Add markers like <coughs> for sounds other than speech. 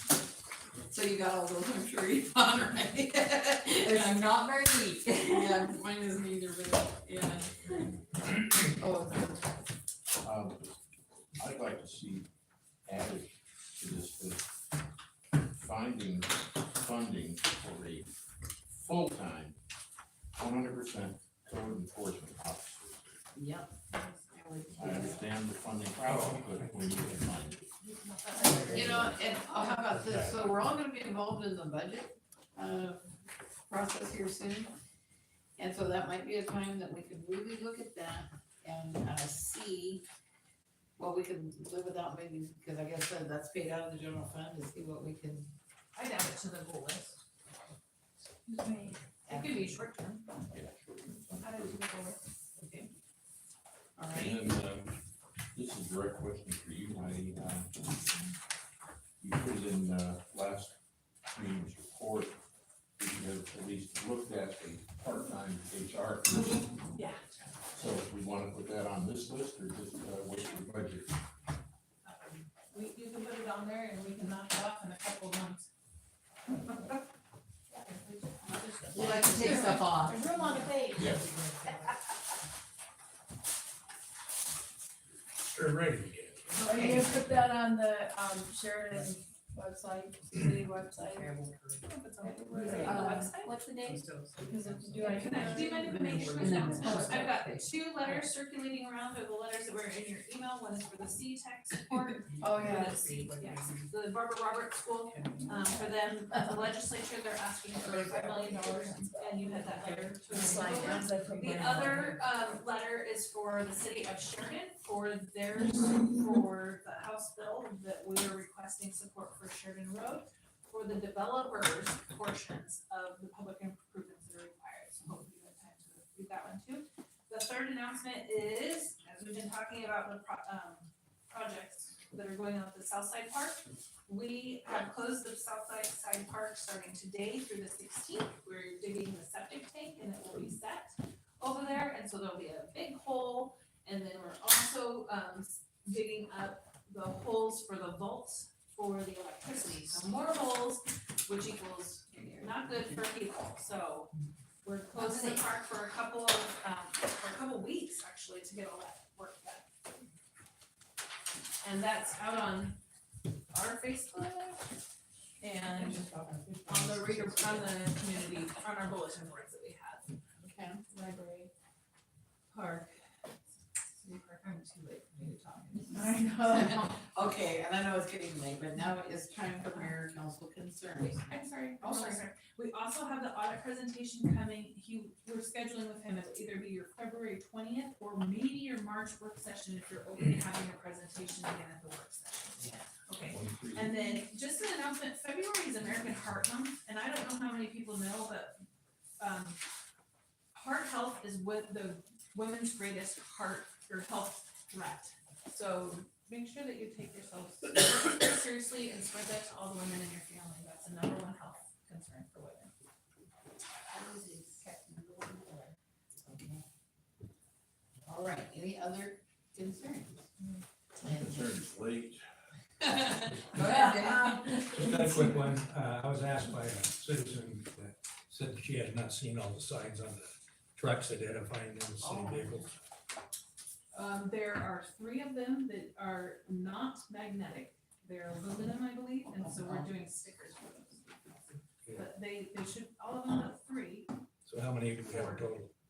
So you got all those, I'm sure you found, right? It's not very deep. <laughs> Yeah, mine isn't either, but, yeah. Oh, Um, I'd like to see added to this, the finding funding for a full-time, one hundred percent code enforcement officer. Yep. I understand the funding problem, but we need to find it. You know, and oh, how about this, so we're all gonna be involved in the budget, uh, process here soon. And so that might be a time that we could really look at that and, uh, see what we can live without maybe, because I guess that- that's paid out of the general fund, to see what we can. I'd add it to the goal list. It could be short term. Yeah, sure. Add it to the goal list. All right, And then, um, this is a direct question for you, Heidi. Uh, You put in, uh, last meeting's report, that you have at least looked at a part-time HR person. Yeah. So if we wanna put that on this list or just, uh, wait for budget? Um, We, you can put it on there and we can knock it off in a couple of months. we like to take stuff off. There's room on the page. Yeah. Sure, ready to get. Are you gonna put that on the, um, Sheridan website, city website? Uh, it on the website? What's the date? Because if you do it. Can I do my information And then- response? I've got two letters circulating around, they're the letters that were in your email, one is for the C <laughs> tech support. Oh, for yeah. the C- yes, The Barbara Roberts School, um, for them, the legislature, they're asking for five million dollars, and you had that letter to. Slide down. The other, um, letter is for the city of Sheridan, for theirs, for the House bill that we are requesting support for Sheridan Road for the developers' portions of the public improvements that are required, so hopefully you have time to read that one too. The third announcement is, as we've been talking about the pro- um, projects that are going on at the South Side Park, we have closed the South Side Side Park starting today through the sixteenth, we're digging the septic tank and it will be set over there, and so there'll be a big hole. And then we're also, um, digging up the holes for the vaults for the electricity, so more holes, which equals not good for people, so. We're closing the park for a couple of, um, for a couple of weeks, actually, to get all that work done. And that's out on our Facebook and on the reader, on the community, on our bulletin boards that we have okay, library, park, city park, I'm too late for me to talk. I know, <laughs> okay, and I know it's getting late, but now it's time for mayor and council concerns. I'm sorry, Oh, I'm sorry, sorry. sorry. We also have the audit presentation coming, he, we're scheduling with him, it'll either be your February twentieth or maybe your March work session if you're open to having a presentation again at the work session. Yeah. Okay, One, three. and then just an announcement, February is American Heart Month, and I don't know how many people know, but um heart health is what the women's greatest heart or health threat. So make sure that you take yourself <coughs> seriously and spread that to all the women in your family. That's the number one health concern for women. Okay. All right, any other concerns? Concerns late. Go ahead, Dave. Got a quick one. Uh, I was asked by a citizen that said she had not seen all the signs on the trucks identifying them as city vehicles. Um, there are three of them that are not magnetic. They're aluminum, I believe, and so we're doing stickers for those. But they, they should, all of them have three, So how many do we have total?